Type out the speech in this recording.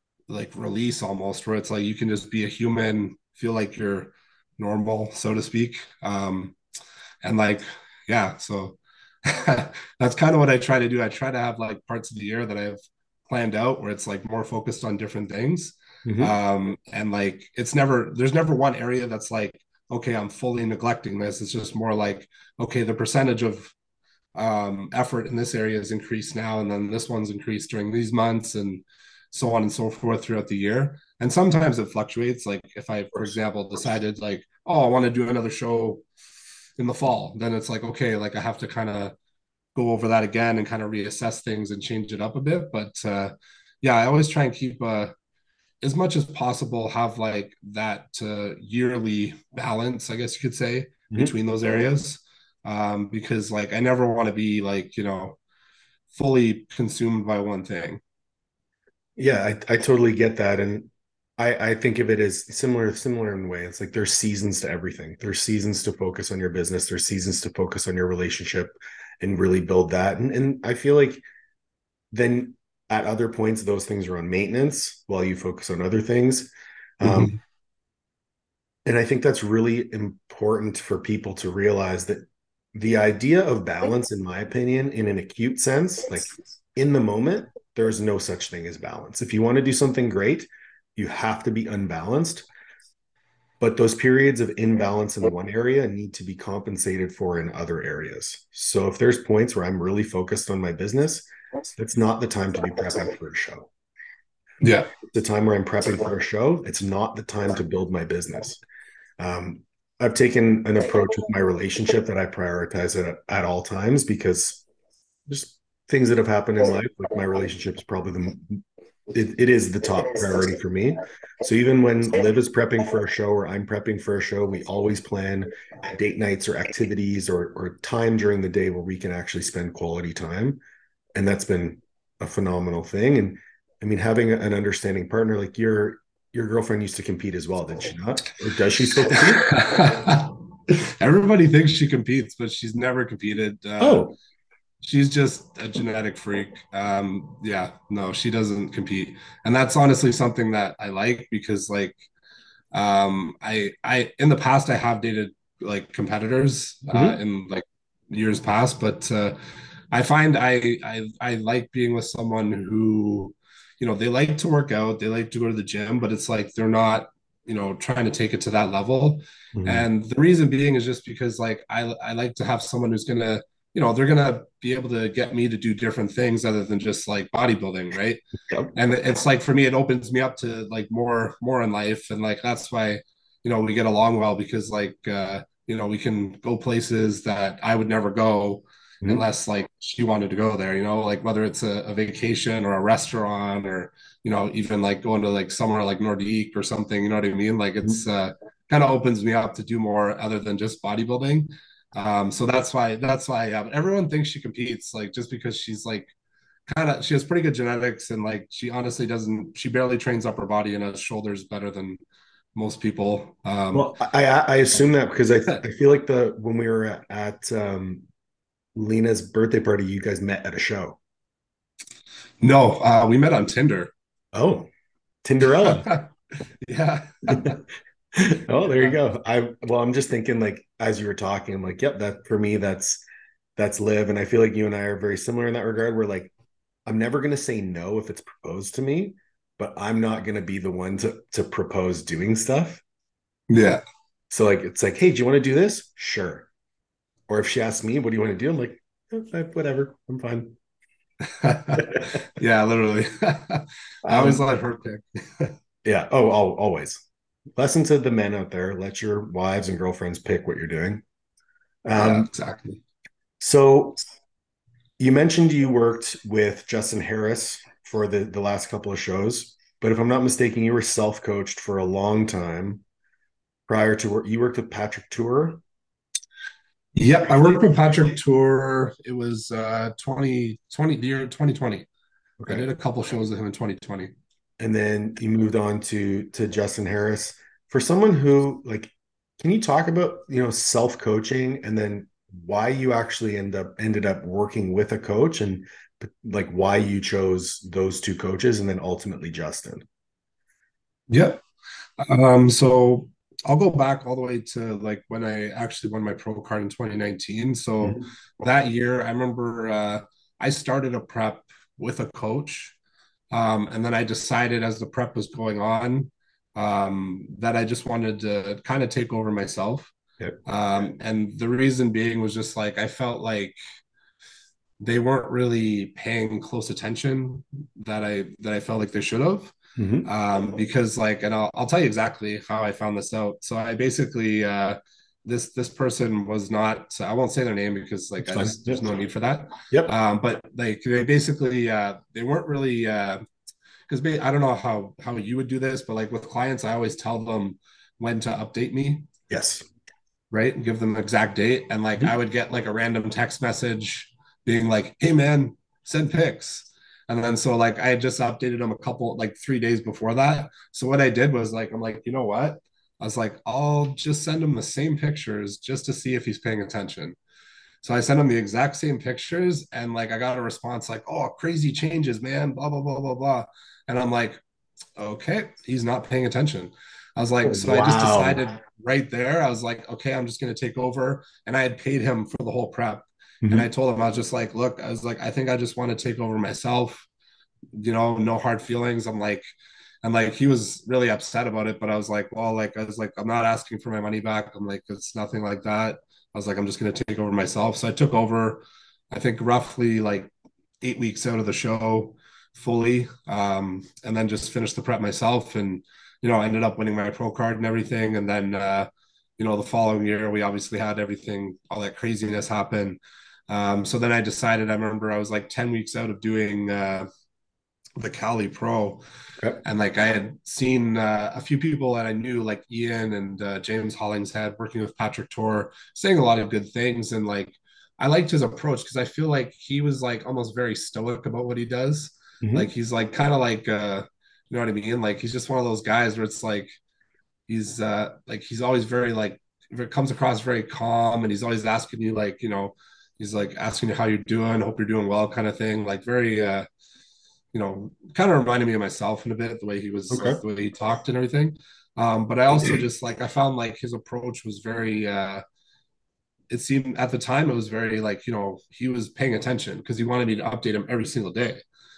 like release almost, where it's like you can just be a human, feel like you're normal, so to speak. Um, and like, yeah, so that's kind of what I try to do. I try to have like parts of the year that I've planned out where it's like more focused on different things Mm-hmm. Um, and like it's never there's never one area that's like, okay, I'm fully neglecting this. It's just more like, okay, the percentage of um, effort in this area is increased now, and then this one's increased during these months, and so on and so forth throughout the year. And sometimes it fluctuates. Like if I, for example, decided like, oh, I want to do another show in the fall, then it's like, okay, like I have to kind of go over that again and kind of reassess things and change it up a bit. But uh, yeah, I always try and keep uh, as much as possible have like that uh, yearly balance, I guess you could say, mm-hmm. between those areas um, because like I never want to be like you know fully consumed by one thing. Yeah, I, I totally get that, and I I think of it as similar similar in a way. It's like there's seasons to everything. There's seasons to focus on your business. There's seasons to focus on your relationship and really build that. And and I feel like then at other points those things are on maintenance while you focus on other things. Um, mm-hmm. Um, and I think that's really important for people to realize that the idea of balance, in my opinion, in an acute sense, like in the moment, there is no such thing as balance. If you want to do something great, you have to be unbalanced. But those periods of imbalance in one area need to be compensated for in other areas. So if there's points where I'm really focused on my business, it's not the time to be prepping for a show. Yeah. The time where I'm prepping for a show, it's not the time to build my business. Um, I've taken an approach with my relationship that I prioritize it at, at all times because just things that have happened in life, like my relationship is probably the it, it is the top priority for me. So even when Liv is prepping for a show or I'm prepping for a show, we always plan date nights or activities or or time during the day where we can actually spend quality time. And that's been a phenomenal thing. And I mean, having an understanding partner like you're your girlfriend used to compete as well, did she not? Or does she still compete? Everybody thinks she competes, but she's never competed. Uh, oh, she's just a genetic freak. Um, yeah, no, she doesn't compete, and that's honestly something that I like because, like, um, I, I in the past I have dated like competitors uh, mm-hmm. in like years past, but uh, I find I, I I like being with someone who you know they like to work out they like to go to the gym but it's like they're not you know trying to take it to that level mm-hmm. and the reason being is just because like i i like to have someone who's gonna you know they're gonna be able to get me to do different things other than just like bodybuilding right yep. and it's like for me it opens me up to like more more in life and like that's why you know we get along well because like uh you know we can go places that i would never go mm-hmm. unless like she wanted to go there, you know, like whether it's a, a, vacation or a restaurant or, you know, even like going to like somewhere like Nordik or something, you know what I mean? Like it's mm-hmm. uh, kind of opens me up to do more other than just bodybuilding. Um, so that's why, that's why yeah, everyone thinks she competes like just because she's like kind of, she has pretty good genetics and like she honestly doesn't, she barely trains upper body and has shoulders better than most people. Um, well, I I assume that because I I feel like the when we were at, at um, Lena's birthday party, you guys met at a show. No, uh, we met on Tinder. Oh, Tinderella. yeah. oh, there you go. I well, I'm just thinking like as you were talking, I'm like, yep, that for me, that's that's Liv. And I feel like you and I are very similar in that regard. We're like, I'm never gonna say no if it's proposed to me, but I'm not gonna be the one to to propose doing stuff. Yeah. So like it's like, hey, do you want to do this? Sure. Or if she asks me, what do you want to do? I'm like, eh, whatever, I'm fine. yeah, literally. I always um, let her pick. yeah. Oh, always. Lesson to the men out there: let your wives and girlfriends pick what you're doing. Um, yeah, exactly. So, you mentioned you worked with Justin Harris for the the last couple of shows, but if I'm not mistaken, you were self coached for a long time prior to work. You worked with Patrick Tuor Yep, I worked with Patrick Tuor. It was uh 2020 the year 2020. Okay. I did a couple shows with him in 2020. And then you moved on to to Justin Harris. For someone who like can you talk about, you know, self-coaching and then why you actually end up ended up working with a coach and like why you chose those two coaches and then ultimately Justin? Yep. Um so I'll go back all the way to like when I actually won my pro card in 2019. So mm-hmm. that year, I remember uh, I started a prep with a coach. Um, and then I decided as the prep was going on um, that I just wanted to kind of take over myself. Yep. Um, and the reason being was just like I felt like they weren't really paying close attention that I that I felt like they should have. Mm-hmm. Um, because like, and I'll I'll tell you exactly how I found this out. So I basically uh, this this person was not so I won't say their name because like just, there's no need for that. Yep. Um, but like they basically uh, they weren't really uh, because I don't know how how you would do this, but like with clients, I always tell them when to update me. Yes. Right, and give them exact date, and like mm-hmm. I would get like a random text message being like, "Hey man, send pics," and then so like I had just updated them a couple like three days before that. So what I did was like I'm like, you know what? I was like, I'll just send him the same pictures just to see if he's paying attention. So I sent him the exact same pictures, and like I got a response like, "Oh, crazy changes, man!" Blah blah blah blah blah, and I'm like, "Okay, he's not paying attention." I was like, so wow. I just decided right there. I was like, okay, I'm just going to take over, and I had paid him for the whole prep, mm-hmm. and I told him I was just like, look, I was like, I think I just want to take over myself. You know, no hard feelings. I'm like, and like he was really upset about it but i was like well like i was like i'm not asking for my money back i'm like it's nothing like that i was like i'm just going to take over myself so i took over i think roughly like eight weeks out of the show fully um, and then just finished the prep myself and you know I ended up winning my pro card and everything and then uh, you know the following year we obviously had everything all that craziness happen um, so then i decided i remember i was like 10 weeks out of doing uh, the Cali Pro. And like I had seen uh, a few people that I knew, like Ian and uh, James Hollingshead, working with Patrick Tuor, saying a lot of good things. And like I liked his approach because I feel like he was like almost very stoic about what he does. Mm-hmm. Like he's like kind of like uh, you know what I mean? Like he's just one of those guys where it's like he's uh like he's always very like it comes across very calm and he's always asking you like you know he's like asking you how you're doing hope you're doing well kind of thing like very uh you know, kind of reminded me of myself in a bit the way he was, okay. the way he talked and everything. Um, but I also just like I found like his approach was very. uh It seemed at the time it was very like you know he was paying attention because he wanted me to update him every single day.